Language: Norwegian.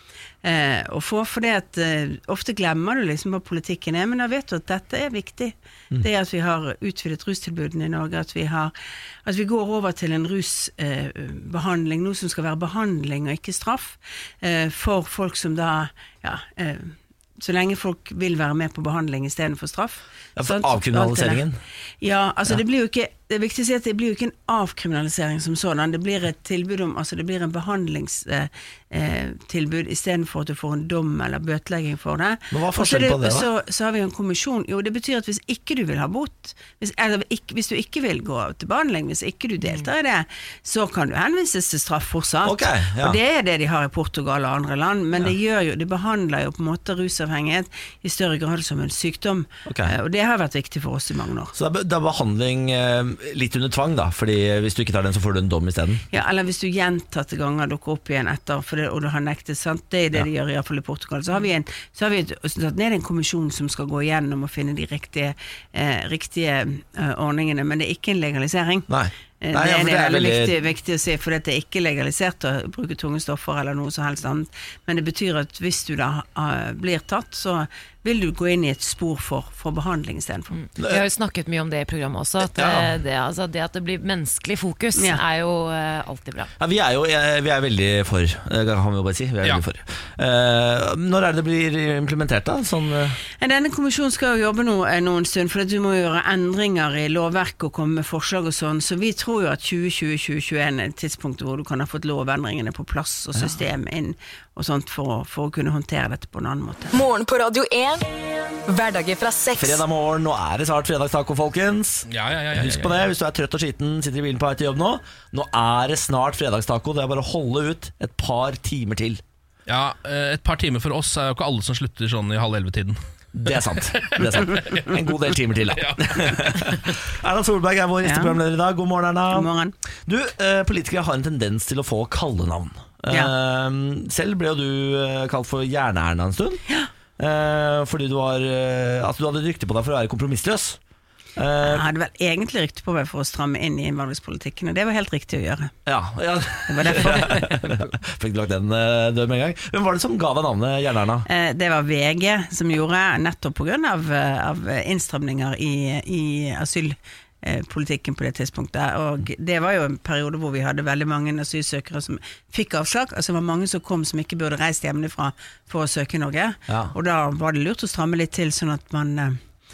Eh, å få for det at eh, Ofte glemmer du liksom hva politikken er, men da vet du at dette er viktig. Det at vi har utvidet rustilbudene i Norge, at vi, har, at vi går over til en rusbehandling, noe som skal være behandling og ikke straff, eh, for folk som da ja, eh, så lenge folk vil være med på behandling istedenfor straff. Ja, for sant? Alt det der. avkriminaliseringen. Ja, altså Det blir jo ikke Det er viktig å si at det blir jo ikke en avkriminalisering som sådan. Det blir et tilbud om Altså det blir en behandlingstilbud eh, tilbud istedenfor at du får en dom eller bøtelegging for det. Men hva er Og så forskjellen er på det, da? Så, så har vi jo en kommisjon. Jo, det betyr at hvis ikke du vil ha bot, hvis, eller ikke, hvis du ikke vil gå til behandling, hvis ikke du deltar i det, så kan du henvises til straff fortsatt. Ok, ja. Og det er det de har i Portugal og andre land, men det gjør jo Det behandler jo på en måte rusavhengighet i større grad som en sykdom. Ok. Eh, Og det har vært viktig for oss i mange år. Så det er, be- det er behandling eh, litt under tvang, da. Fordi hvis du ikke tar den, så får du en dom isteden. Ja, Eller hvis du gjentatte ganger dukker opp igjen etter for det, og du har nektet. sant? Det er det de gjør i hvert fall i Portugal. Så har vi, en, så har vi et, satt ned en kommisjon som skal gå igjennom og finne de riktige, eh, riktige eh, ordningene, men det er ikke en legalisering. Nei. Eh, Nei, det, ja, for er det det er er veldig veldig- viktig, viktig å si, for det er ikke legalisert å bruke tunge stoffer eller noe som helst annet. Men det betyr at hvis du da eh, blir tatt, så vil du gå inn i et spor for, for behandling Mm. istedenfor. Vi har jo snakket mye om det i programmet også. At Ja. eh, det, altså, det at det blir menneskelig fokus, Ja. er jo eh, alltid bra. Ja, vi er jo eh, vi er veldig for, det kan vi jo bare si. Vi er Ja. veldig for. Eh, når er det det blir implementert, da? Sånn, eh, Men Denne kommisjonen skal jo jobbe nå, eh, noen stund, for du må jo gjøre endringer i lovverket og komme med forslag og sånn, så vi tror jo at 2020-2021 er tidspunktet hvor du kan ha fått lovendringene på plass og system inn og sånt for, å- for å kunne håndtere dette på en annen måte. Morgen på Radio 1. Hverdager fra seks. fredag morgen, nå er det snart fredagstaco, folkens. Ja, ja, ja, ja, Husk på ja, det hvis du er trøtt og skiten, sitter i bilen på vei til jobb nå. Nå er det snart fredagstaco. Det er bare å holde ut et par timer til. ja. eh, Et par timer for oss er jo ikke alle som slutter sånn i halv elleve-tiden. Det er sant. Det er sant. En god del timer til, da. Ja. Erna Solberg er vår gjeste Ja. programleder i dag. God morgen, Erna. God morgen. Du, eh, Politikere har en tendens til å få kallenavn. Ja. Eh, selv ble jo du eh, kalt for Jerne-Erna en stund. Eh, fordi du, var, eh, altså, du hadde et rykte på deg for å være kompromissløs. Eh, Jeg hadde vel egentlig rykte på meg for å stramme inn i innvandringspolitikken, og det var helt riktig å gjøre. ja, ja. Det var derfor. Fikk lagt den eh, død med en gang. Hvem var det som ga deg navnet Jerne-Erna? Eh, Det var VG som gjorde, nettopp pga. Av, eh, av innstramninger i, i asylpolitikken på det tidspunktet. Og det var jo en periode hvor vi hadde veldig mange asylsøkere som fikk avslag. Altså det var mange som kom som ikke burde reist hjemmefra for å søke i Norge. Ja. Og da var det lurt å stramme litt til, sånn at man eh,